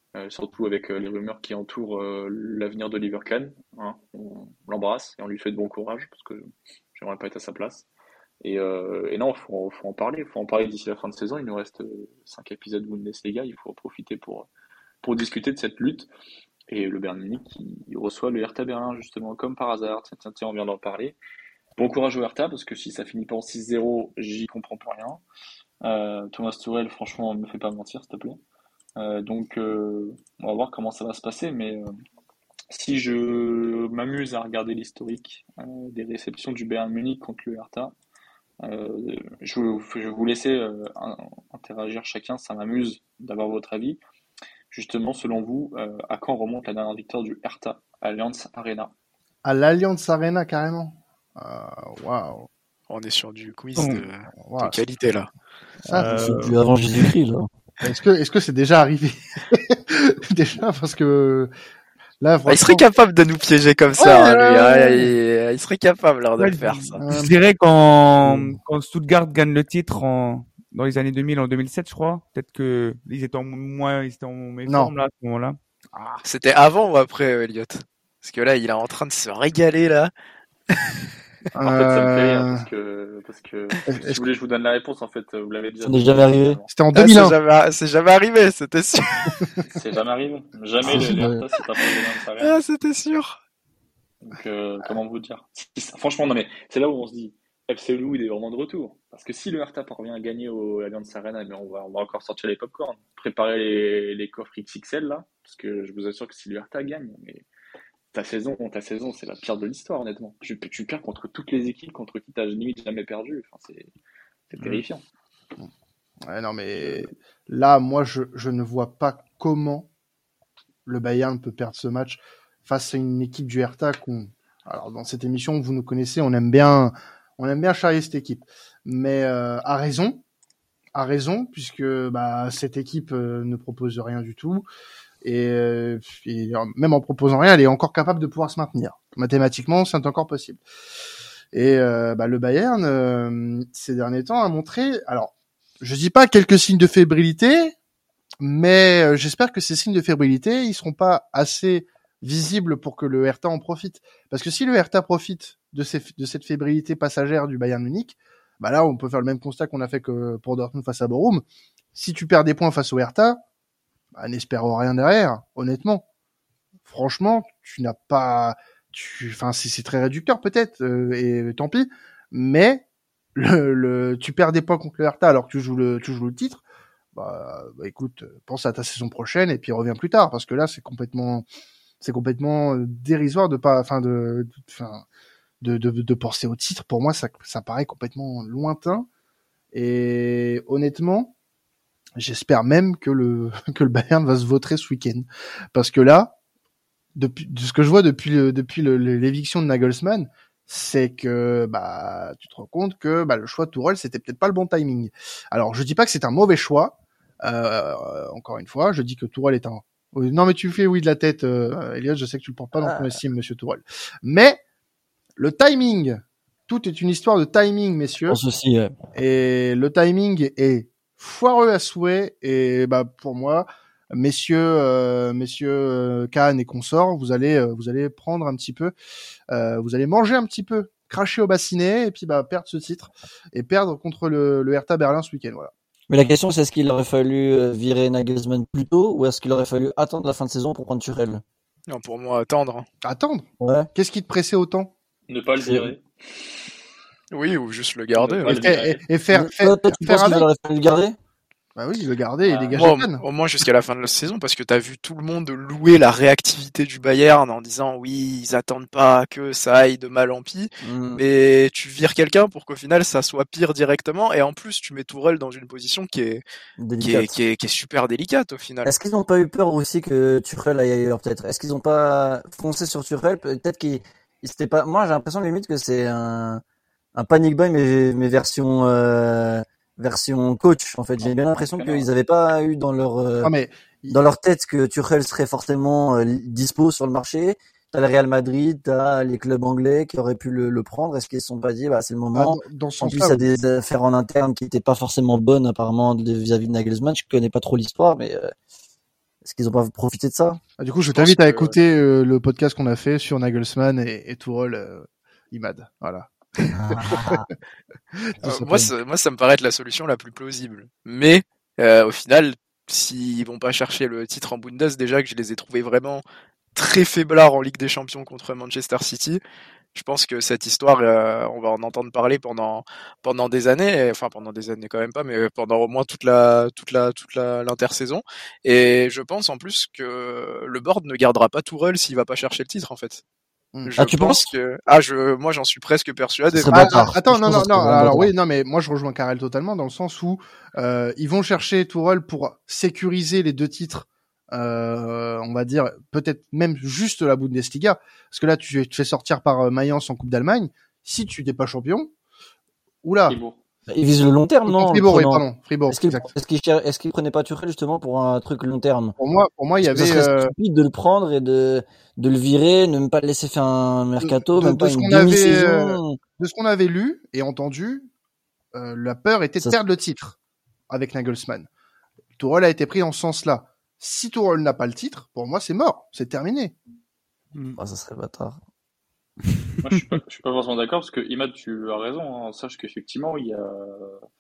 surtout avec les rumeurs qui entourent l'avenir de Kahn. Hein, on l'embrasse et on lui fait de bon courage parce que j'aimerais pas être à sa place. Et, euh, non, il faut, en parler. Il faut en parler d'ici la fin de saison. Il nous reste 5 épisodes Bundesliga. Il faut en profiter pour, pour discuter de cette lutte. Et le Bayern Munich qui reçoit le Hertha Berlin, justement, comme par hasard. Tiens, tiens, tiens, on vient d'en parler. Bon courage au Hertha, parce que si ça finit pas en 6-0, j'y comprends pas rien. Euh, Thomas Tourel, franchement, ne me fait pas mentir, s'il te plaît. Euh, donc, euh, on va voir comment ça va se passer. Mais si je m'amuse à regarder l'historique des réceptions du Bayern Munich contre le Hertha, je, vais vous laisser interagir chacun, ça m'amuse d'avoir votre avis. Justement, selon vous, à quand remonte la dernière victoire du Hertha Allianz Arena? À l'Allianz Arena, carrément Waouh On est sur du quiz de, qualité, là. Ça, c'est plus avant Jésus-Christ, là. Est-ce que est-ce que c'est déjà arrivé Déjà? Parce que Là, ah, il serait capable de nous piéger comme ça, lui. Hein, il, serait capable alors, de faire ça. Je dirais quand, quand Stuttgart gagne le titre en, dans les années 2000, en 2007, je crois. Peut-être que ils étaient en moins, ils étaient en méforme là, à ce moment-là. Ah, c'était avant ou après, Elliot Parce que là, il est en train de se régaler là. En fait, ça me fait rire parce que, parce que si vous voulez, je vous donne la réponse. En fait, vous l'avez déjà. Ça n'est jamais arrivé. C'était en 2001. Ah, c'est jamais, arrivé, c'était sûr. c'est jamais arrivé. Jamais le Hertha s'est imposé Ah, c'était sûr. Donc, euh, comment vous dire? Franchement, non mais c'est là où on se dit, FC Loup il est vraiment de retour. Parce que si le Hertha parvient à gagner au Allianz Arena, mais on va, on va encore sortir les popcorn, préparer les, les coffres XXL là, parce que je vous assure que si le Hertha gagne, mais ta saison, ta saison, c'est la pire de l'histoire, honnêtement. Tu, tu perds contre toutes les équipes contre qui t'as limite jamais perdu. Enfin, c'est mm. terrifiant. Ouais, non, mais là, moi, je, je ne vois pas comment le Bayern peut perdre ce match face à une équipe du Hertha. Alors, dans cette émission, vous nous connaissez, on aime bien, on aime bien charrier cette équipe. Mais euh, à raison, à raison, puisque bah, cette équipe euh, ne propose rien du tout. Euh, et, même en proposant rien, elle est encore capable de pouvoir se maintenir. Mathématiquement, c'est encore possible. Et euh, bah, le Bayern, euh, ces derniers temps, a montré, alors, je dis pas quelques signes de fébrilité, mais j'espère que ces signes de fébrilité, ils seront pas assez visibles pour que le Hertha en profite. Parce que si le Hertha profite de, ces, de cette fébrilité passagère du Bayern Munich, bah là, on peut faire le même constat qu'on a fait que pour Dortmund face à Borum. Si tu perds des points face au Hertha, bah, n'espérons rien derrière, honnêtement. Franchement, tu n'as pas, tu, enfin, c'est très réducteur peut-être, euh, et tant pis. Mais le, le, tu perds des points contre le alors que tu joues le, tu joues le titre. Bah, bah, écoute, pense à ta saison prochaine et puis reviens plus tard parce que là, c'est complètement, c'est complètement dérisoire de pas, enfin de, enfin, de, de, de, penser au titre. Pour moi, ça, ça paraît complètement lointain. Et honnêtement, J'espère même que le que le Bayern va se voter ce week-end, parce que là, depuis de ce que je vois depuis le, depuis l'éviction de Nagelsmann, c'est que bah tu te rends compte que bah, le choix de Tourelle c'était peut-être pas le bon timing. Alors je dis pas que c'est un mauvais choix. Euh, encore une fois, je dis que Tourelle est un non mais tu fais oui de la tête, euh, Elias. Je sais que tu le portes pas dans ton ah. estime, Monsieur Tourelle. Mais le timing, tout est une histoire de timing, messieurs. Aussi, Et le timing est foireux à souhait et bah pour moi messieurs euh, messieurs euh, Kahn et consorts vous allez euh, vous allez prendre un petit peu euh, vous allez manger un petit peu cracher au bassinet et puis bah perdre ce titre et perdre contre le, le Hertha Berlin ce week-end voilà. Mais la question c'est est-ce qu'il aurait fallu virer Nagelsmann plus tôt ou est-ce qu'il aurait fallu attendre la fin de saison pour prendre Turel non pour moi attendre. Attendre? Ouais. Qu'est-ce qui te pressait autant? Ne pas le virer oui, ou juste le garder. Et, faire, faire, tu penses qu'il aurait fallu le garder? Bah oui, le garder et Ah, dégager au, moins jusqu'à la fin de la saison, parce que t'as vu tout le monde louer la réactivité du Bayern en disant oui, ils attendent pas que ça aille de mal en pis, Mm. mais tu vires quelqu'un pour qu'au final ça soit pire directement, et en plus tu mets Tourelle dans une position qui est, qui est, qui est, qui est super délicate au final. Est-ce qu'ils n'ont pas eu peur aussi que Tuchel aille ailleurs peut-être? Est-ce qu'ils n'ont pas foncé sur Tuchel Peut-être qu'ils pas. Moi, j'ai l'impression limite que c'est un un panic buy mais mais version euh, version coach. En fait, j'ai bien l'impression qu'ils n'avaient pas eu dans leur euh, Non, mais dans leur tête que Tuchel serait forcément euh, dispo sur le marché. T'as le Real Madrid, t'as les clubs anglais qui auraient pu le, le prendre. Est-ce qu'ils se sont pas dit, bah c'est le ah, moment. dans, dans ce En plus, il y a des affaires en interne qui n'étaient pas forcément bonnes apparemment de- vis-à-vis de Nagelsmann. Je connais pas trop l'histoire, mais euh, est-ce qu'ils ont pas profité de ça? Ah, du coup, je Je t'invite à que- écouter euh, le podcast qu'on a fait sur Nagelsmann et, et euh, Imad. Voilà. Ah. Euh, moi, ça, moi, ça me paraît être la solution la plus plausible. Mais euh, au final, s'ils vont pas chercher le titre en Bundes, déjà que je les ai trouvés vraiment très faiblards en Ligue des Champions contre Manchester City, je pense que cette histoire, euh, on va en entendre parler pendant pendant des années, et- enfin pendant des années quand même pas, mais pendant au moins toute la toute la toute la l'intersaison. Et je pense en plus que le board ne gardera pas Tourelle s'il va pas chercher le titre en fait. Hmm. Je Ah, tu pense que ah je moi j'en suis presque persuadé. Ah, attends, Je non, non, non. Alors oui, non, mais moi je rejoins Karel totalement dans le sens où euh, ils vont chercher Tourelle pour sécuriser les deux titres. Euh, on va dire peut-être même juste la Bundesliga, parce que là tu te fais sortir par euh, Mayence en Coupe d'Allemagne. Si tu n'es pas champion, oula. Ils visent le long terme, non Fribourg, oui, pardon, Fribourg. Est-ce est-ce qu'ils prenaient pas Tuchel justement pour un truc long terme? Pour moi, pour moi, il y avait serait euh, stupide de le prendre et de de le virer, ne même pas le laisser faire un mercato, de- même de pas ce une qu'on avait, demi-saison. de ce qu'on avait lu et entendu, euh, la peur était de Ça- perdre le titre avec Nagelsmann. Tourelle a été pris en ce sens-là. Si Tourelle n'a pas le titre, pour moi, c'est mort, c'est terminé. Ah, ça serait bâtard. Moi, je suis pas, je suis pas forcément d'accord parce que Imad, tu as raison. Hein. Sache qu'effectivement, il y a,